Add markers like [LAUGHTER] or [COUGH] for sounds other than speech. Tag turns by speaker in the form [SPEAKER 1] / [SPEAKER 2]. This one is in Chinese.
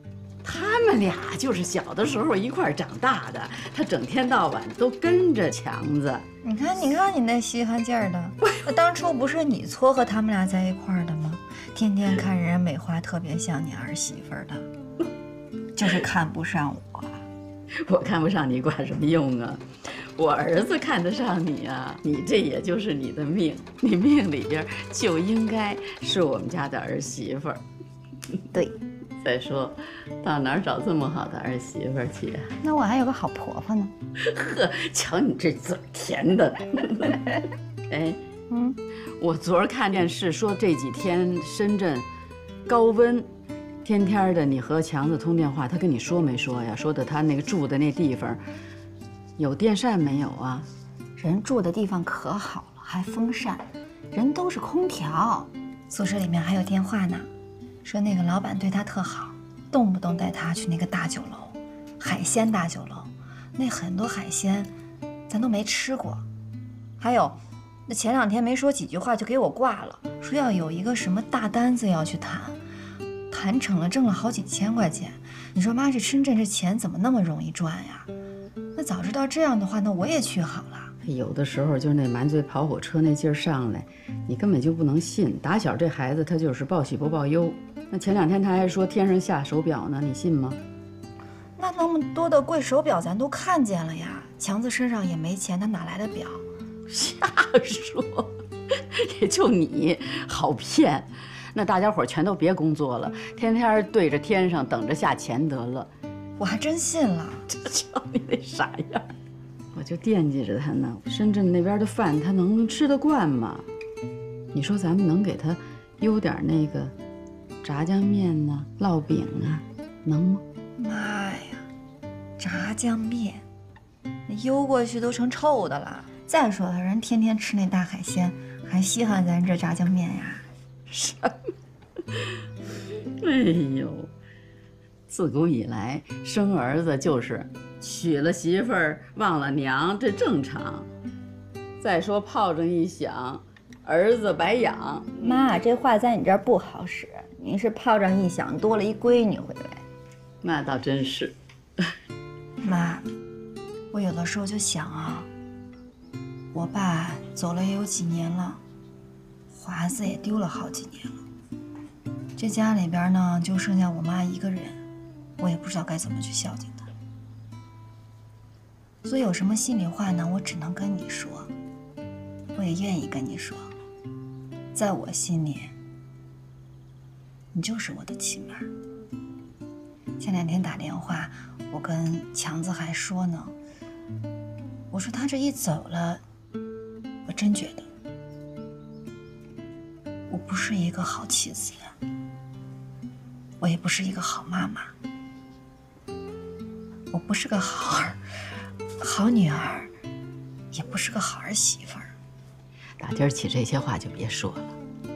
[SPEAKER 1] 他们俩就是小的时候一块儿长大的，他整天到晚都跟着强子。
[SPEAKER 2] 你看，你看你那稀罕劲儿的，那 [LAUGHS] 当初不是你撮合他们俩在一块儿的吗？天天看人家美花特别像你儿媳妇儿的，[LAUGHS] 就是看不上我。
[SPEAKER 1] 我看不上你管什么用啊？我儿子看得上你啊！你这也就是你的命，你命里边就应该是我们家的儿媳妇儿。
[SPEAKER 2] 对，
[SPEAKER 1] 再说，到哪儿找这么好的儿媳妇去啊？
[SPEAKER 2] 那我还有个好婆婆呢。[LAUGHS]
[SPEAKER 1] 呵，瞧你这嘴甜的。[LAUGHS] 哎，嗯，我昨儿看电视说这几天深圳高温，天天的你和强子通电话，他跟你说没说呀？说的他那个住的那地方有电扇没有啊？
[SPEAKER 2] 人住的地方可好了，还风扇，人都是空调，宿舍里面还有电话呢。说那个老板对他特好，动不动带他去那个大酒楼，海鲜大酒楼，那很多海鲜咱都没吃过。还有，那前两天没说几句话就给我挂了，说要有一个什么大单子要去谈，谈成了挣了好几千块钱。你说妈，这深圳这钱怎么那么容易赚呀？那早知道这样的话，那我也去好了。
[SPEAKER 1] 有的时候就是那满嘴跑火车那劲儿上来，你根本就不能信。打小这孩子他就是报喜不报忧。那前两天他还说天上下手表呢，你信吗？
[SPEAKER 2] 那那么多的贵手表咱都看见了呀。强子身上也没钱，他哪来的表？[LAUGHS]
[SPEAKER 1] 瞎说，也就你好骗。那大家伙全都别工作了，天天对着天上等着下钱得了。
[SPEAKER 2] 我还真信了。
[SPEAKER 1] 这瞧你那傻样，我就惦记着他呢。深圳那边的饭他能吃得惯吗？你说咱们能给他邮点那个炸酱面呢、烙饼啊，能吗？
[SPEAKER 2] 妈呀，炸酱面，那邮过去都成臭的了。再说了，人天天吃那大海鲜，还稀罕咱这炸酱面呀？
[SPEAKER 1] 什么？哎呦，自古以来生儿子就是娶了媳妇儿忘了娘，这正常。再说炮仗一响，儿子白养。
[SPEAKER 2] 妈，这话在你这儿不好使。你是炮仗一响，多了一闺女回来。
[SPEAKER 1] 那倒真是。
[SPEAKER 2] 妈，我有的时候就想啊，我爸走了也有几年了，华子也丢了好几年了，这家里边呢就剩下我妈一个人，我也不知道该怎么去孝敬她。所以有什么心里话呢，我只能跟你说，我也愿意跟你说，在我心里，你就是我的亲妈。前两天打电话，我跟强子还说呢，我说他这一走了，我真觉得我不是一个好妻子呀，我也不是一个好妈妈，我不是个好儿、好女儿，也不是个好儿媳妇儿。
[SPEAKER 1] 打今儿起这些话就别说了，